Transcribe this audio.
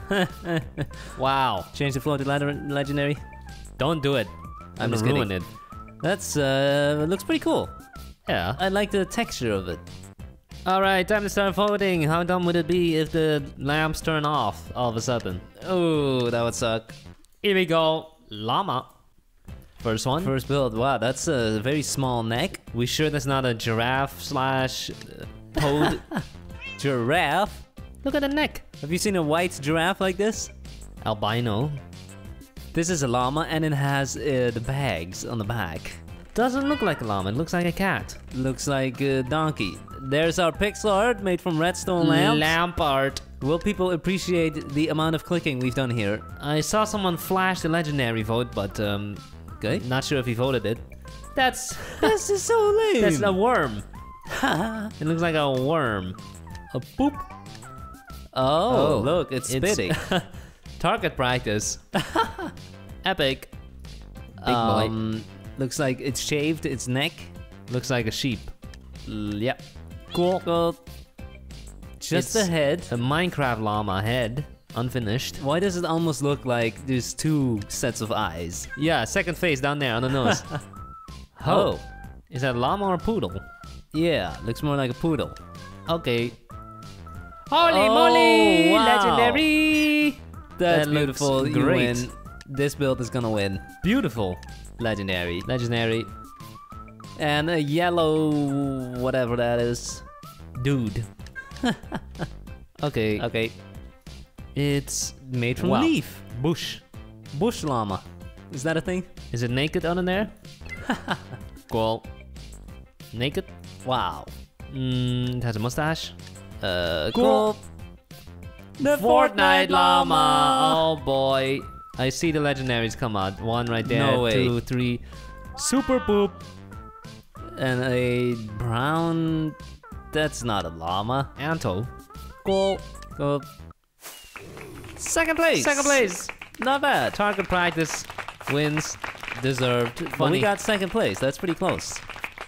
wow. Change the floor to legendary. Don't do it. I'm I'm just ruin kidding. it. That's uh, looks pretty cool. Yeah. I like the texture of it. Alright, time to start voting. How dumb would it be if the lamps turn off all of a sudden? Oh, that would suck. Here we go. Llama. First one. First build. Wow, that's a very small neck. We sure that's not a giraffe slash uh, toad? Giraffe. Look at the neck. Have you seen a white giraffe like this? Albino. This is a llama, and it has uh, the bags on the back. Doesn't look like a llama, it looks like a cat. Looks like a donkey. There's our pixel art made from redstone lamps. Lamp art. Will people appreciate the amount of clicking we've done here? I saw someone flash the legendary vote, but um, Okay. not sure if he voted it. That's This is so lame. that's a worm. It looks like a worm. A poop. Oh, Oh, look, it's it's- spitting. Target practice. Epic. Big boy. um, looks like it's shaved its neck. Looks like a sheep. L- yep. Cool. Cool. Just the head. A Minecraft llama head, unfinished. Why does it almost look like there's two sets of eyes? Yeah, second face down there on the nose. Oh. Is that llama or poodle? Yeah, looks more like a poodle. Okay. Holy Oh, moly! wow. Legendary! That's That looks beautiful. You great. win. This build is gonna win. Beautiful. Legendary. Legendary. And a yellow whatever that is. Dude. okay. Okay. It's made from Wow. leaf. Bush. Bush llama. Is that a thing? Is it naked under there? cool. Naked? Wow. Mm, it has a mustache. Uh. The Fortnite llama. Oh boy. I see the legendaries come out. One right there. No way. Two, three. Super poop. And a brown. That's not a llama. Anto. Cool. Go. Second place. Second place. Not bad. Target practice wins. Deserved. But we got second place. That's pretty close.